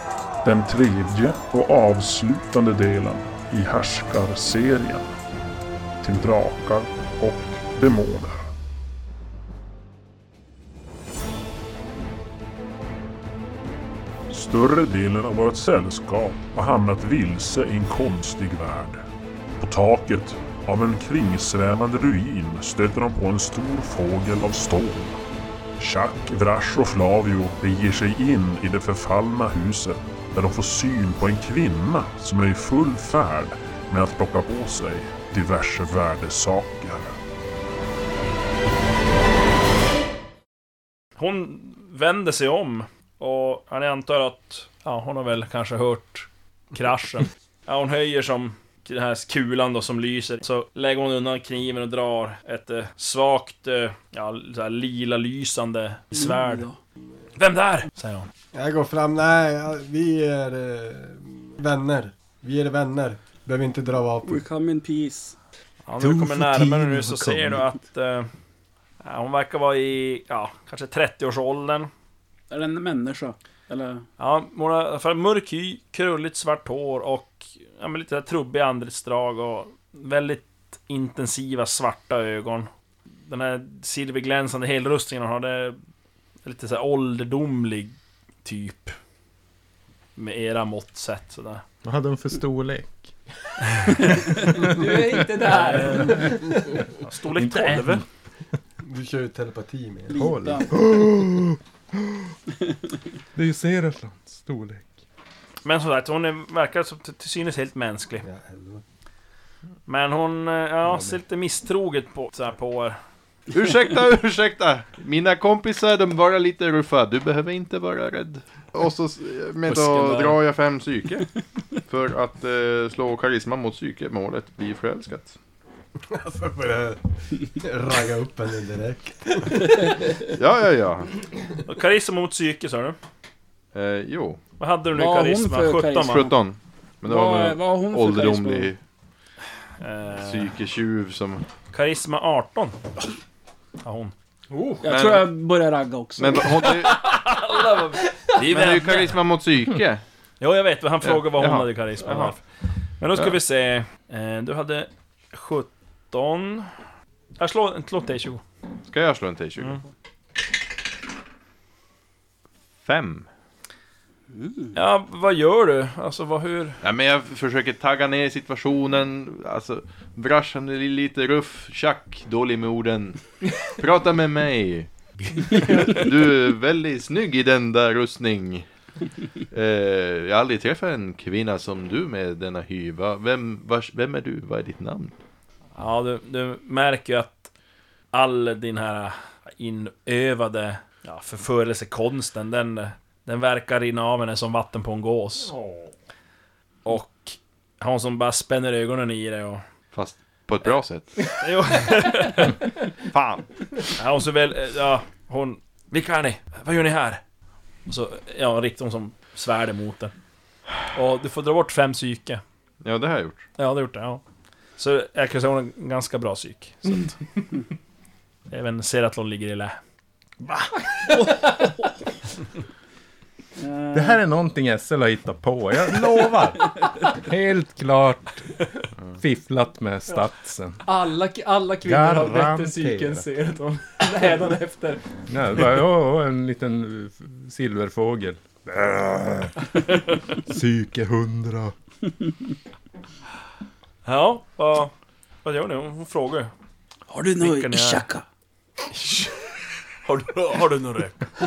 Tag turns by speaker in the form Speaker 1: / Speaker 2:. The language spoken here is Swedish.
Speaker 1: Den tredje och avslutande delen i Härskarserien. Till drakar och demoner. Större delen av vårt sällskap har hamnat vilse i en konstig värld. På taket av en kringsvävande ruin stöter de på en stor fågel av stål. Chuck, Vrash och Flavio beger sig in i det förfallna huset där de får syn på en kvinna som är i full färd med att plocka på sig diverse värdesaker.
Speaker 2: Hon vänder sig om och han antar att ja, hon har väl kanske hört kraschen. Ja, hon höjer som den här kulan då som lyser. Så lägger hon undan kniven och drar ett eh, svagt, eh, ja, så här lila lysande svärd.
Speaker 3: Mm.
Speaker 2: Vem där? Säger hon.
Speaker 4: Jag går fram, nej, ja, vi är eh, vänner. Vi är vänner. Behöver inte dra
Speaker 3: We
Speaker 4: vapen.
Speaker 3: come in peace.
Speaker 2: Ja, när du kommer närmare nu så
Speaker 5: Tofutino
Speaker 2: ser du att eh, ja, hon verkar vara i, ja, kanske 30-årsåldern.
Speaker 3: Är det en människa? Eller?
Speaker 2: Ja, hon har för mörk hy, krulligt svart hår och ja, men lite där trubbiga andetsdrag och väldigt intensiva svarta ögon. Den här silverglänsande helrustningen hon har, det är lite så här ålderdomlig typ. Med era mått sett sådär.
Speaker 5: Vad hade de för storlek?
Speaker 6: Du är inte där.
Speaker 2: Ja, Storlek
Speaker 5: Inte än.
Speaker 2: 12.
Speaker 4: Du kör ju telepati med. henne.
Speaker 5: Håll.
Speaker 3: Lita.
Speaker 5: Det är ju Serafrans storlek.
Speaker 2: Men som sagt, hon är, verkar som till till synes helt mänsklig.
Speaker 4: Ja, helvete.
Speaker 2: Men hon, eh, ja, ser lite misstroget på, så här på er.
Speaker 7: Ursäkta, ursäkta! Mina kompisar, de var lite ruffa. Du behöver inte vara rädd. Och så, s- men då
Speaker 2: Husken där.
Speaker 7: drar jag fem psyke. För att eh, slå karisma mot psyke. Målet blir förälskat.
Speaker 4: Alltså börjar ragga upp henne direkt.
Speaker 7: Ja, ja, ja.
Speaker 2: Och Karisma mot psyke sa du?
Speaker 7: Eh, jo.
Speaker 2: Vad hade du nu i
Speaker 3: Vad har hon
Speaker 2: karisma?
Speaker 3: för
Speaker 2: 17
Speaker 3: karisma?
Speaker 2: va?
Speaker 7: 17. Men det var
Speaker 3: Vad,
Speaker 7: väl
Speaker 3: vad har hon
Speaker 7: en
Speaker 3: för karisma?
Speaker 7: ålderdomlig
Speaker 2: Eh,
Speaker 7: psyketjuv som...
Speaker 2: karisma 18. Ja, hon.
Speaker 3: Jag
Speaker 7: Men-
Speaker 3: tror jag börjar ragga också.
Speaker 7: Men, hon, det,
Speaker 2: Det är
Speaker 7: men det är
Speaker 2: väl...
Speaker 7: ju karisma mot psyke.
Speaker 2: Jo, jag vet. men Han frågade vad hon
Speaker 7: Jaha.
Speaker 2: hade i karisma.
Speaker 7: Jaha.
Speaker 2: Men då ska
Speaker 7: Ja.
Speaker 2: vi se. Eh, du hade 17. Jag slår en slå T20.
Speaker 7: Ska jag slå en T20?
Speaker 2: Mm.
Speaker 7: Fem.
Speaker 2: Ja, vad gör du? Alltså, vad, hur?
Speaker 7: Ja, men jag försöker tagga ner situationen, alltså Brash han är lite ruff, tjack, dålig med orden. Prata med mig. Du är väldigt snygg i den där rustning. Eh, jag har aldrig träffat en kvinna som du med denna hy. Va, vem, vars, vem är du? Vad är ditt namn?
Speaker 2: Ja, du, du märker ju att all din här inövade ja, förförelsekonsten, den, den verkar rinna av henne som vatten på en gås. Och hon som bara spänner ögonen i dig och...
Speaker 7: Fast på ett bra sätt.
Speaker 2: Jo,
Speaker 7: Fan!
Speaker 2: ja, hon så väl... eh, Ja, hon... Vilka är ni? Vad gör ni här? Och så, ja, riktar hon som svärd emot den. Och du får dra bort fem psyke.
Speaker 7: Ja, det har jag gjort.
Speaker 2: Ja, det har gjort det, ja. Så jag kan säga hon har en ganska bra psyk. Så att, även Seratlon ligger i lä.
Speaker 3: Eh,
Speaker 5: Det här är någonting SL har hittat på, jag lovar. Helt klart fifflat med statsen.
Speaker 6: Alla, alla kvinnor har bättre
Speaker 5: Garanterat.
Speaker 6: psyke än Seraton. Hädanefter.
Speaker 5: Nej, det bara, åh, åh, en liten eh, silverfågel. Äh. Psyke hundra.
Speaker 2: Ja, vad, vad gör ni? Hon frågar ju.
Speaker 3: Har du
Speaker 2: Vilken
Speaker 3: något
Speaker 2: är-
Speaker 3: ishaka?
Speaker 2: Har du, har du någon rök?